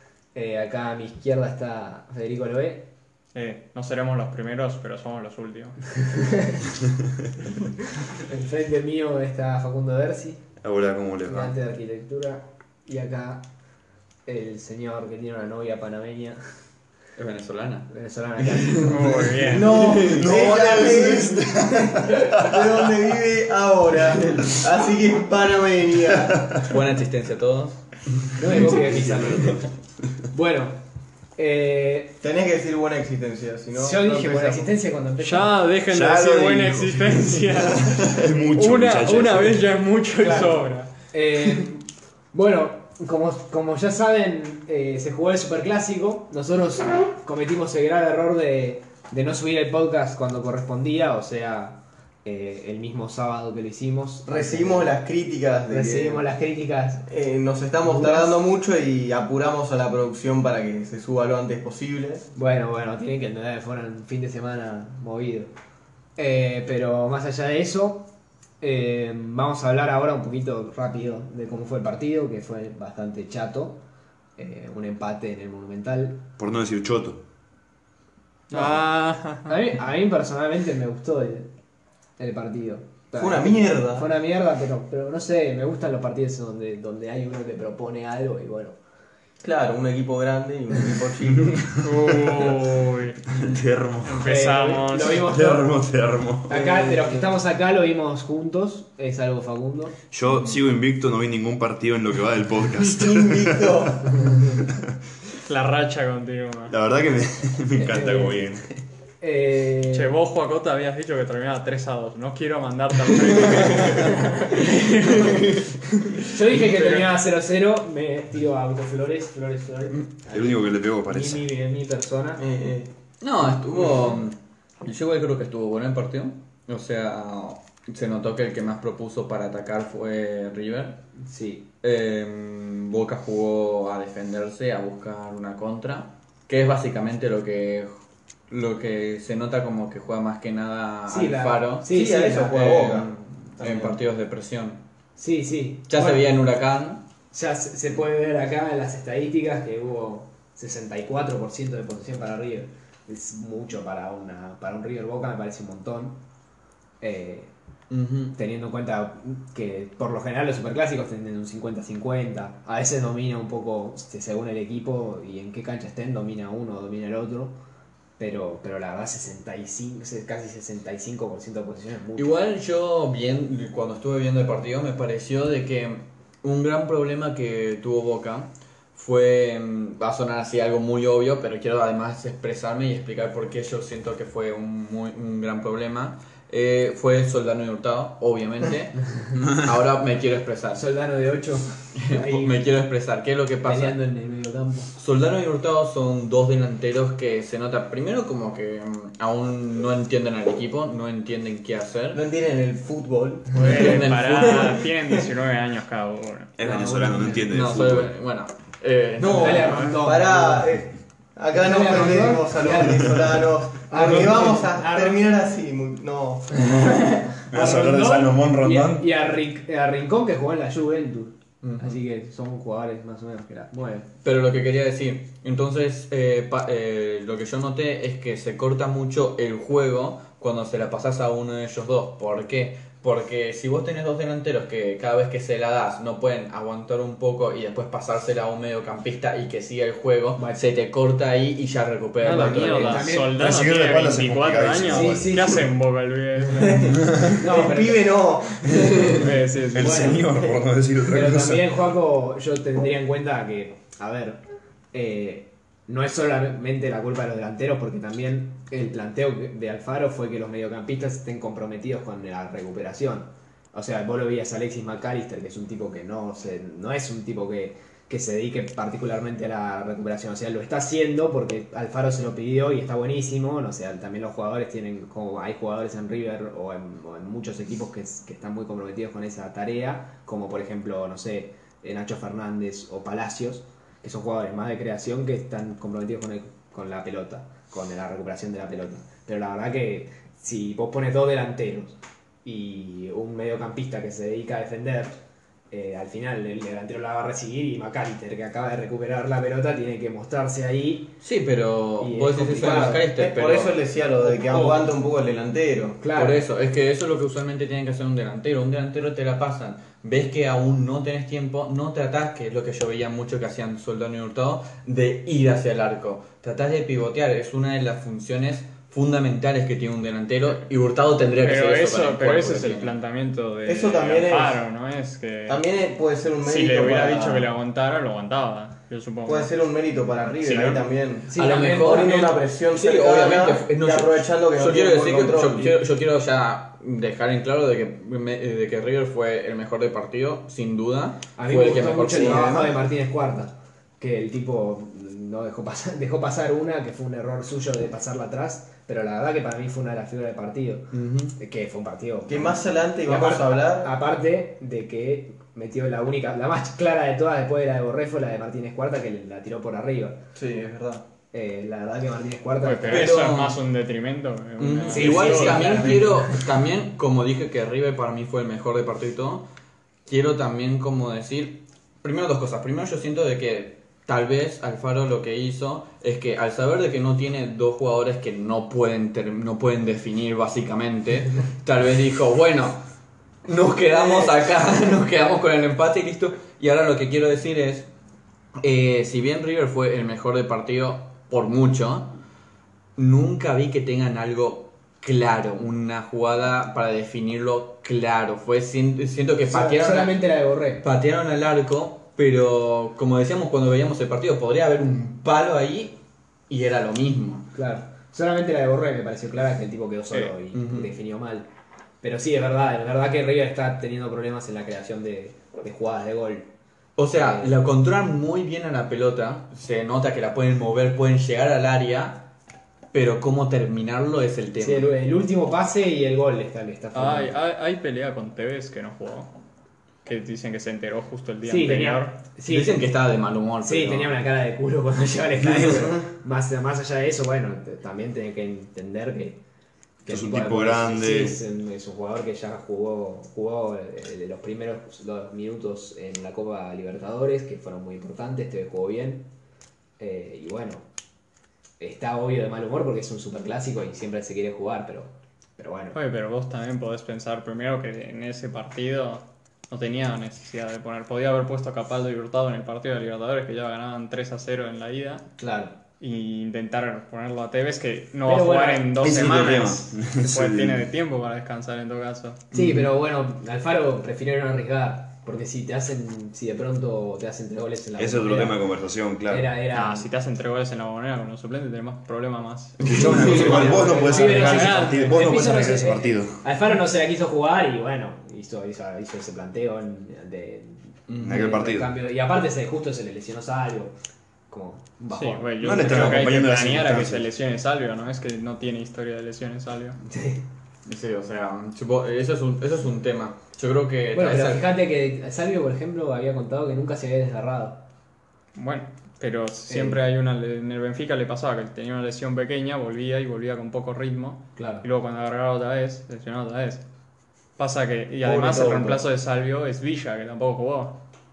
Eh, acá a mi izquierda está Federico Loé. Eh, no seremos los primeros, pero somos los últimos. Enfrente mío está Facundo Dersi, Ahora, ¿cómo les va? estudiante de arquitectura. Y acá el señor que tiene una novia panameña, Es venezolana. venezolana. casi. Muy bien. No, No, ella no, es de donde vive ahora. Así que es panameña. Buena existencia a todos. No me copia mis saludos. Bueno, eh, Tenés que decir buena existencia, si no. yo no dije por empezamos. la existencia cuando empecé. Ya dejen Ya de decir lo buena dijo. existencia. Es mucho, una muchachos. una vez ya es mucho y Claro. sobra. Eh, bueno, como, como ya saben, eh, se jugó el Superclásico. Nosotros cometimos el grave error de, de no subir el podcast cuando correspondía, o sea, eh, el mismo sábado que lo hicimos. Recibimos las críticas de. Recibimos las críticas. Eh, nos estamos tardando mucho y apuramos a la producción para que se suba lo antes posible. Bueno, bueno, tienen que entender que fueron un fin de semana movido. Eh, pero más allá de eso, eh, vamos a hablar ahora un poquito rápido de cómo fue el partido, que fue bastante chato. Eh, un empate en el Monumental. Por no decir choto. Ah, A mí, a mí personalmente me gustó el, el partido. Fue una mierda. Fue una mierda, pero, pero no sé, me gustan los partidos donde, donde hay uno que propone algo y bueno. Claro, un equipo grande y un equipo chico. uy, Termo. empezamos. Eh, lo vimos todos. Termo, termo. Acá, de los que estamos acá, lo vimos juntos, es algo Facundo. Yo sigo invicto, no vi ningún partido en lo que va del podcast. Invicto. La racha continua. La verdad que me, me encanta como bien. Eh, Che, vos, Joacota, habías dicho que terminaba 3 a 2. No quiero mandarte al frente. yo dije que terminaba 0-0, me tiro a autoflores, flores, flores. El único que le pegó Mi, parece. mi, mi persona. Eh, eh. No, estuvo. mm, Yo igual creo que estuvo bueno el partido. O sea, se notó que el que más propuso para atacar fue River. Sí. Eh, Boca jugó a defenderse, a buscar una contra. Que es básicamente lo que lo que se nota como que juega más que nada Sí, al la- faro. sí, Sí, sí, a la- eso eh, juega Boca. En, en partidos de presión. Sí, sí. Ya se Bueno, veía en Huracán. Ya se, se puede ver acá en las estadísticas que hubo 64% de posesión para River. Es mucho para, una, para un River Boca, me parece un montón. Eh, teniendo en cuenta que por lo general los superclásicos tienen un 50-50, a veces domina un poco este, según el equipo y en qué cancha estén, domina uno o domina el otro, pero, pero la verdad 65, se- casi 65% de posesión es mucho. Igual yo bien cuando estuve viendo el partido me pareció de que un gran problema que tuvo Boca fue mm, va a sonar así algo muy obvio, pero quiero además expresarme y explicar por qué yo siento que fue un, muy- un gran problema. Eh, fue Soldano y Hurtado, obviamente. Ahora me quiero expresar. Soldano de 8, ahí me quiero expresar. ¿Qué es lo que pasa? peleando en el medio campo. Soldano y Hurtado son dos delanteros que se nota primero como que mm, aún no entienden al equipo, no entienden qué hacer. No entienden el fútbol. Güey, En el pará, fútbol. tienen 19 años cada uno. Es No, venezolano, no entiende de No, soy- fútbol. bueno. eh, No, Dale a Rondón. pará. eh, acá no Dale a Rondón. perdemos a los venezolanos. A Porque Rondón. vamos a A terminar así. muy- No. ¿Me vas a hablar de Salomón Y a, Rondón? y a Rin- a Rincón que jugó en la Juventus. Ujú. Así que son jugadores más o menos que la mueven. Pero lo que quería decir, entonces eh, pa- eh, lo que yo noté es que se corta mucho el juego cuando se la pasas a uno de ellos dos. ¿Por qué? Porque si vos tenés dos delanteros que cada vez que se la das no pueden aguantar un poco y después pasársela a un mediocampista y que siga el juego, Vale. se te corta ahí y ya recupera Ah, el la otro mierda, también- soldado Recibir tiene de palos es 24 años. complicadísimo, igual. Sí, sí, ¿Qué sí. hace en Boca el viejo? No, el pero- pibe no. Eh, sí, sí. El señor, por no decir otra Pero cosa. también, Juaco, yo tendría en cuenta que, a ver, eh, no es solamente la culpa de los delanteros, porque también el planteo de Alfaro fue que los mediocampistas estén comprometidos con la recuperación. O sea, vos lo veías a Alexis McAllister, que es un tipo que no, se, no es un tipo que, que se dedique particularmente a la recuperación. O sea, lo está haciendo porque Alfaro se lo pidió y está buenísimo. No sé, también los jugadores tienen, como hay jugadores en River o en, o en muchos equipos que, que están muy comprometidos con esa tarea, como por ejemplo, no sé, Nacho Fernández o Palacios, que son jugadores más de creación que están comprometidos con, el- con la pelota, con la recuperación de la pelota. Pero la verdad que si vos pones dos delanteros y un mediocampista que se dedica a defender, eh, al final el delantero la va a recibir y McAllister, que acaba de recuperar la pelota, tiene que mostrarse ahí. Sí, pero Y vos es decís eso de complicado. McAllister, Eh, pero Por eso le decía lo de que Oh. aguanta un poco el delantero. Claro, Por eso, es que eso es lo que usualmente tienen que hacer un delantero. Un delantero te la pasan. Ves que aún no tenés tiempo, no tratás, que es lo que yo veía mucho que hacían Soldano y Hurtado, de ir hacia el arco. Tratás de pivotear, es una de las funciones fundamentales que tiene un delantero y Hurtado tendría que Pero, hacer eso, eso. con el pero cuerpo ese que es el tiene. planteamiento de Eso también es- Alfaro, ¿no? Es que También puede ser un mérito. si Eh. le hubiera para- dicho que le aguantara, lo aguantaba, yo supongo. Puede ser un mérito para River Sí, ahí ¿no? también. Sí, a lo también mejor poniendo no- una presión sí, cercana obviamente. No, y yo- aprovecir que no yo quiero tiene buen decir que yo, control. quiero, yo quiero ya dejar en claro de que, me- de que River fue el mejor del partido, sin duda. A mí fue me el que gustó mejor mucho el jugó. trabajo de Martínez Cuarta, que el tipo no dejó pasar, dejó pasar una, que fue un error suyo de pasarla atrás, pero la verdad que para mí fue una de las figuras del partido, Eh, Ujú. que fue un partido... Que más adelante Y vamos aparte- a hablar. Aparte de que metió la única, la más clara de todas después de la de Borré fue la de Martínez Cuarta, que la tiró por arriba. Sí, es verdad. Eh, la verdad que Martínez Cuarta... Oye, pero, Pero- eso es más un detrimento. que una- Sí, Igual sí, también claramente. quiero, también como dije que River para mí fue el mejor de partido y todo, quiero también como decir, primero dos cosas. Primero yo siento de que tal vez Alfaro lo que hizo es que al saber de que no tiene dos jugadores que no pueden, ter- no pueden definir básicamente, tal vez dijo, bueno, nos Eh. quedamos acá, nos quedamos con el empate y listo. Y ahora lo que quiero decir es, eh, si bien River fue el mejor del partido por mucho, nunca vi que tengan algo claro, una jugada para definirlo claro. Fue siento, siento que O sea, patearon, solamente la de Borré. patearon al arco, pero como decíamos cuando veíamos el partido, podría haber un palo ahí y era lo mismo. Claro. Solamente la de Borré me pareció clara que el tipo quedó solo y Ujú. definió mal. Pero sí, es verdad, es verdad que River está teniendo problemas en la creación de, de jugadas de gol. O sea, la controlan muy bien a la pelota, se nota que la pueden mover, pueden llegar al área, pero cómo terminarlo es el tema. Sí, el, el último pase y el gol está, está Ay, ah, fallando. hay, hay pelea con Tevez que no jugó. Que dicen que se enteró justo el día Sí, anterior. tenía, sí, Dicen que estaba de mal humor. Sí, pero- tenía una cara de culo cuando llegaba al estadio, pero más, más allá de eso, bueno, te- también tiene que entender que, que Es el un de- tipo grande. sí, es, un- es un jugador que ya jugó, jugó eh, los primeros los minutos en la Copa Libertadores, que fueron muy importantes, te jugó bien. eh, y bueno, está obvio de mal humor porque es un superclásico y siempre se quiere jugar, pero, pero bueno. Oye, pero vos también podés pensar primero que en ese partido no tenía necesidad de poner. Podía haber puesto a Capaldo y Hurtado en el partido de Libertadores, que ya ganaban 3 a 0 en la ida. Claro. E intentar ponerlo a Tevez, que Pero no va a jugar bueno, en dos ese es el semanas. problema. Pues Sí. tiene de tiempo para descansar en todo caso. Sí, pero bueno, Alfaro prefirieron arriesgar. Porque si te hacen, si de pronto te hacen tres goles en la Ese es otro bombonera, tema de conversación, claro. Era, era. Ah, si te hacen tres goles en la bombonera con los suplentes, tenés más problemas más. Yo una cosa, igual, vos no podés Sí, arreglar sí, ese sí. partido. Vos El no podés piso arreglar es- ese partido. Alfaro no se la quiso jugar y bueno, hizo, hizo, hizo ese planteo en- de, En de- aquel de partido. cambio. Y aparte se, justo se le lesionó Salvo. Como un Sí, bajón. güey, yo No le están creo que hay que acompañando las planear a que se circunstancias. lesione Salvio, ¿no? Es que no tiene historia de lesiones Salvio. Sí, o sea, supo- eso es un, eso es un tema. Yo creo que Bueno, tal vez pero al- fíjate que Salvio, por ejemplo, había contado que nunca se había desgarrado. Bueno, pero siempre hay una. le- En el Benfica le pasaba que tenía una lesión pequeña, volvía y volvía con poco ritmo. Claro. Y luego cuando agarraba otra vez, lesionaba otra vez. Pasa que. Y Pobre además el tonto. reemplazo de Salvio es Villa, que tampoco jugó.